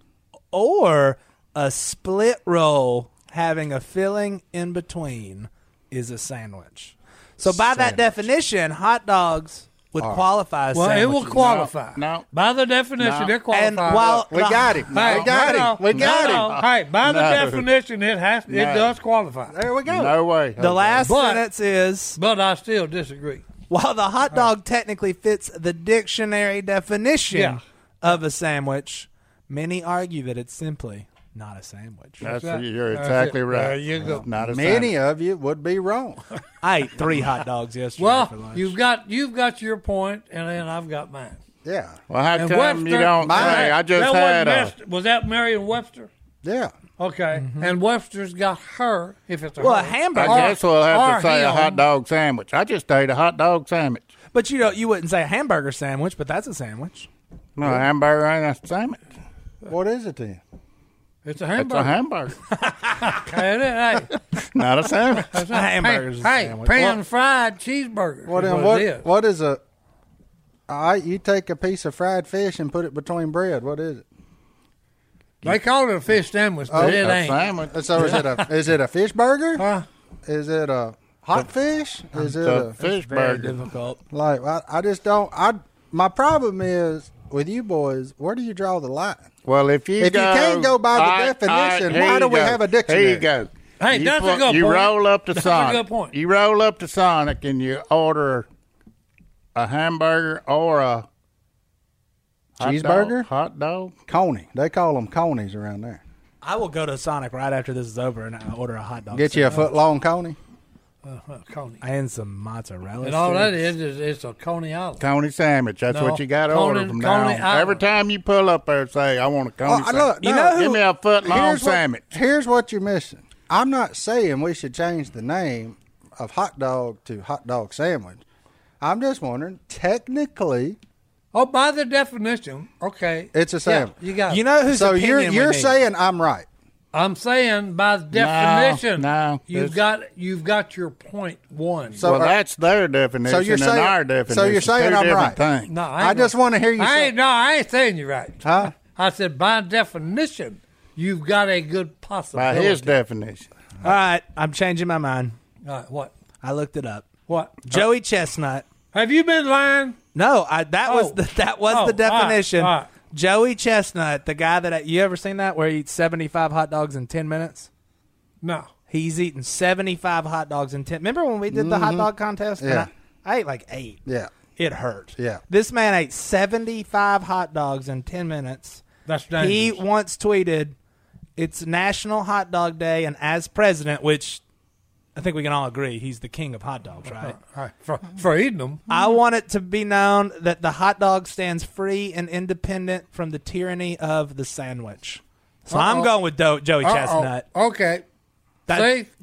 or a split roll having a filling in between is a sandwich. So by that definition, hot dogs would qualify. As Well, it will sandwiches. qualify. no. By the definition, No. it qualifies. And while we got him. Hey, we got no, him. We got no, him. no. Hey, by the No. definition, it has it No. does qualify. There we go. No way. the last But- sentence is But I still disagree. While the hot dog technically fits the dictionary definition Yeah. of a sandwich, many argue that it's simply not a sandwich. That's, That's right. you're That's exactly it. right. There you go. Not a Many sandwich. of you would be wrong. I ate three hot dogs yesterday for Well, lunch. you've got you've got your point, and then I've got mine. Yeah, Well, how And come you don't Mine- say? I just that had wasn't a. Webster- was that Marion Webster? yeah. Okay, and Webster's got her. If it's a Well, a her. hamburger. Or- I guess we'll have or to say a him. hot dog sandwich. I just ate a hot dog sandwich. but you don't. You wouldn't say a hamburger sandwich, but that's a sandwich. No, a hamburger ain't a sandwich. What is it then? It's It's a a hamburger. hamburger, Hey, it- hey, not a sandwich. that's A hamburger's a Hey, sandwich. pan fried cheeseburger. Well, is then what, what? it is. what is a? I you take a piece of fried fish and put it between bread. What is it? They call it a fish sandwich, Oh, but it a ain't. sandwich. So is it a is it a fish burger? Huh? Is it a hot fish? Is it It's a a fish Very burger. difficult. like? I, I just don't. I my problem is with you boys. Where do you draw the line? Well, if you If you go, can't go by the All right, definition, all right, why here do you we go. have a dictionary? Here you go. Hey, you that's a good you point. roll up to That's a Sonic. good point. You roll up to Sonic and you order a hamburger or a hot dog- Cheeseburger? hot dog. Coney. They call them conies around there. I will go to Sonic right after this is over and I order a hot dog. Get you a sandwich. foot long coney. Uh, Coney. and some mozzarella. And all sticks. that is is it's a Coney Island. Coney sandwich. That's No, what you got to Coney- order from now. Coney on. Island. Every time you pull up there, say, "I want a Coney Oh, sandwich." look, You know who- give me a foot long here's what- sandwich. here's what you're missing. I'm not saying we should change the name of hot dog to hot dog sandwich. I'm just wondering, technically, Oh, by the definition, okay, It's a Yeah, sandwich. you got You know who's so you're you're saying I'm right. I'm saying by definition, no, you've it's- got you've got your point one. So uh, well, are- that's their definition so you're saying- and our so you're definition. saying Two I'm different right. things. no, I, I ain't just gonna- want to hear you I say. ain't no, I ain't saying you're right. Huh? I said by definition, you've got a good By possibility. his definition. All right, I'm changing my mind. All right, what? I looked it up. What? Joey Chestnut. Have you been lying? No, I, that was Oh. the, that was Oh, all the right, definition. all right. Joey Chestnut, the guy that you ever seen that where he eats 75 hot dogs in 10 minutes? No. He's eaten 75 hot dogs in 10. Remember when we did the hot dog contest? And Mm-hmm. Yeah. I, I ate like 8. Yeah. It hurt. Yeah. This man ate 75 hot dogs in 10 minutes. That's He dangerous. once tweeted, "It's National Hot Dog Day, and as president, which I think we can all agree, he's the king of hot dogs, right? All right, for, for eating them. I want it to be known that the hot dog stands free and independent from the tyranny of the sandwich." So I'm Uh-oh. going with Do- Joey Chestnut. Uh-oh. Okay. That- See?